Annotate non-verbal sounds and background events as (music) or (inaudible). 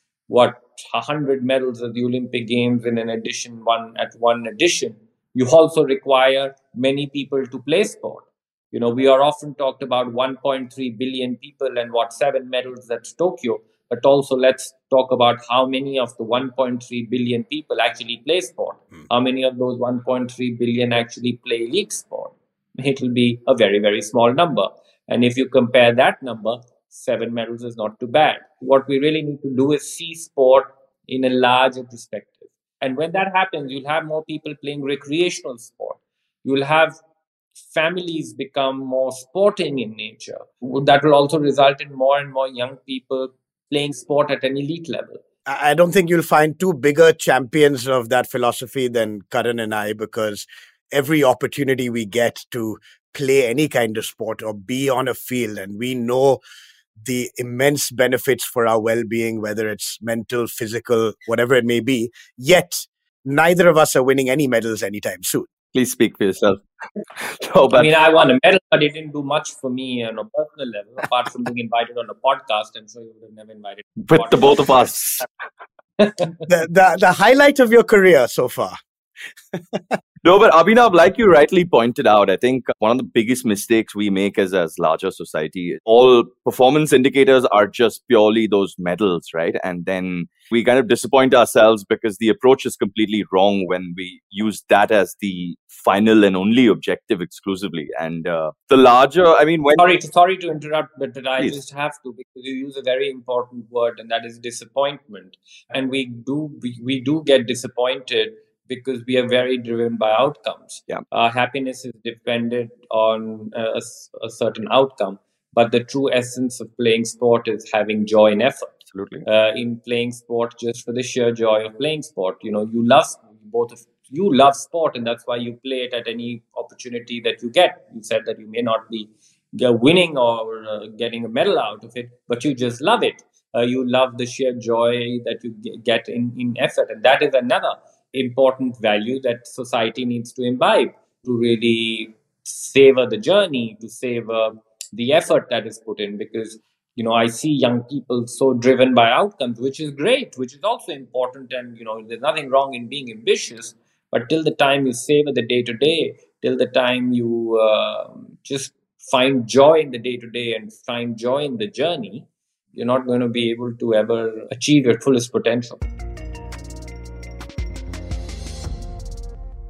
what 100 medals at the Olympic Games in an edition, one at one edition, you also require many people to play sport. You know, we are often talked about 1.3 billion people and what seven medals at Tokyo, but also let's talk about how many of the 1.3 billion people actually play sport. Mm. How many of those 1.3 billion actually play elite sport? It will be a very, very small number. And if you compare that number seven medals is not too bad. What we really need to do is see sport in a larger perspective. And when that happens, you'll have more people playing recreational sport. You'll have families become more sporting in nature. That will also result in more and more young people playing sport at an elite level. I don't think you'll find two bigger champions of that philosophy than Karan and I because every opportunity we get to play any kind of sport or be on a field and we know the immense benefits for our well-being whether it's mental physical whatever it may be yet neither of us are winning any medals anytime soon. Please speak for yourself. (laughs) No, but... i mean i won a medal but it didn't do much for me on a personal level apart from being invited on a podcast. I'm sure you would have never invited with the both of us. (laughs) The, the the highlight of your career so far (laughs) no, but Abhinav, like you rightly pointed out, I think one of the biggest mistakes we make as as larger society, all performance indicators are just purely those medals, right? And then we kind of disappoint ourselves because the approach is completely wrong when we use that as the final and only objective exclusively. And uh, the larger, I mean, when sorry, to, sorry to interrupt, but I Please. just have to because you use a very important word, and that is disappointment. And we do we, we do get disappointed because we are very driven by outcomes. Yeah. Our happiness is dependent on a, a, certain outcome, but the true essence of playing sport is having joy in effort. Absolutely. Uh, in playing sport, just for the sheer joy of playing sport, you know, you love both of you love sport, and that's why you play it at any opportunity that you get. You said that you may not be winning or uh, getting a medal out of it, but you just love it. uh, you love the sheer joy that you get in, in effort. And that is another important value that society needs to imbibe to really savor the journey, to savor the effort that is put in. Because, you know, I see young people so driven by outcomes, which is great, which is also important. And, you know, there's nothing wrong in being ambitious. But till the time you savor the day to day, till the time you uh, just find joy in the day to day and find joy in the journey, you're not going to be able to ever achieve your fullest potential.